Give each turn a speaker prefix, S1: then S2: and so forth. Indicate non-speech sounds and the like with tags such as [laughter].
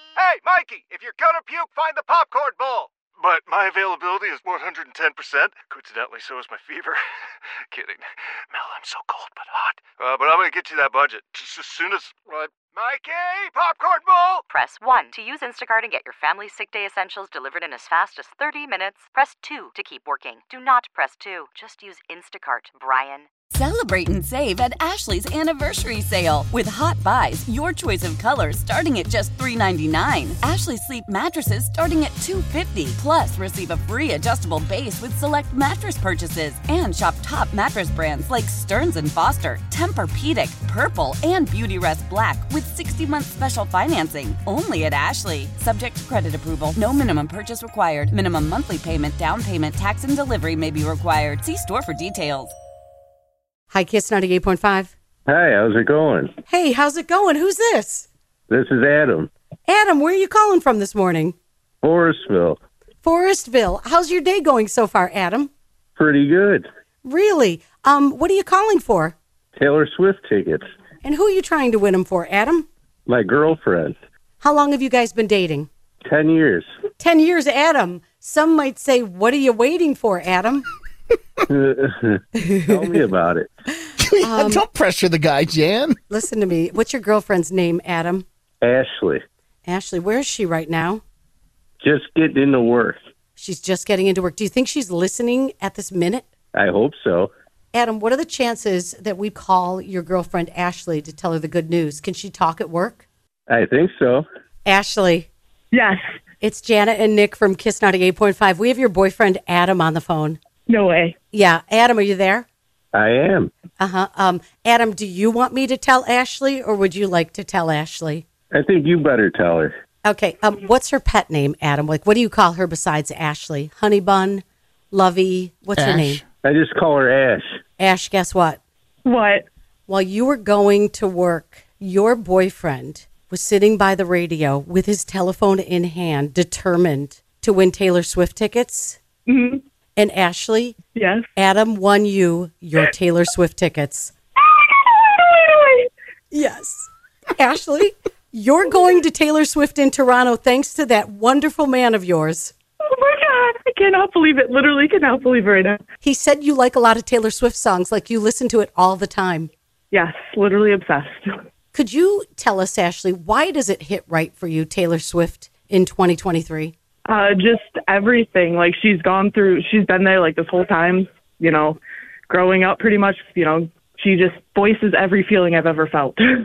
S1: Hey, Mikey, if you're gonna puke, find the popcorn bowl! But my availability is 110%. Coincidentally, so is my fever. [laughs] Kidding. Mel, I'm so cold but hot. Uh, but I'm gonna get you that budget just as soon as. Uh, Mikey, popcorn bowl!
S2: Press 1 to use Instacart and get your family's sick day essentials delivered in as fast as 30 minutes. Press 2 to keep working. Do not press 2. Just use Instacart, Brian.
S3: Celebrate and save at Ashley's anniversary sale with hot buys, your choice of colors starting at just $3.99. Ashley Sleep mattresses starting at $2.50. Plus, receive a free adjustable base with select mattress purchases and shop top mattress brands like Stearns and Foster, Tempur-Pedic, Purple, and Beautyrest Black with 60-month special financing only at Ashley. Subject to credit approval, no minimum purchase required. Minimum monthly payment, down payment, tax, and delivery may be required. See store for details.
S4: Hi, Kiss 98.5.
S5: Hi, how's it going?
S4: Hey, how's it going? Who's this?
S5: This is Adam,
S4: Adam, where are you calling from this morning?
S5: Forestville.
S4: Forestville. How's your day going so far, Adam?
S5: Pretty good.
S4: Really? Um, what are you calling for?
S5: Taylor Swift tickets.
S4: And who are you trying to win them for, Adam?
S5: My girlfriend,
S4: How long have you guys been dating?
S5: 10 years.
S4: 10 years, Adam. Some might say, What are you waiting for, Adam?
S5: Tell
S6: [laughs]
S5: me about it.
S7: Yeah, don't pressure the guy, Jan.
S4: Listen to me. What's your girlfriend's name, Adam?
S5: Ashley,
S4: Ashley, where is she right now?
S5: just getting into work.
S4: She's just getting into work. Do you think she's listening at this minute?
S5: I hope so.
S4: Adam, what are the chances that we call your girlfriend Ashley to tell her the good news? Can she talk at work?
S5: I think so.
S4: Ashley.
S6: Yes.
S4: It's Janet and Nick from Kiss 98.5. We have your boyfriend Adam on the phone.
S6: No way.
S4: Yeah, Adam, are you there?
S5: I am.
S4: Uh-huh. Um, Adam, do you want me to tell Ashley or would you like to tell Ashley?
S5: I think you better tell her.
S4: Okay. Um, what's her pet name, Adam? Like what do you call her besides Ashley? Honey bun, Lovey, what's her
S7: Ash.
S4: name?
S5: I just call her Ash.
S4: Ash, guess what?
S6: What?
S4: While you were going to work, your boyfriend was sitting by the radio with his telephone in hand, determined to win Taylor Swift tickets.
S6: Mhm.
S4: And Ashley,
S6: Yes.
S4: Adam won you your Taylor Swift tickets. Yes. Ashley, you're going to Taylor Swift in Toronto thanks to that wonderful man of yours.
S6: Oh my god! I cannot believe it. Literally, cannot believe it right now.
S4: He said you like a lot of Taylor Swift songs, like you listen to it all the time.
S6: Yes, literally obsessed.
S4: Could you tell us, Ashley, why does it hit right for you, Taylor Swift, in 2023?
S6: Uh, just everything. Like she's gone through. She's been there like this whole time. You know, growing up, pretty much. You know, she just voices every feeling I've ever felt. [laughs]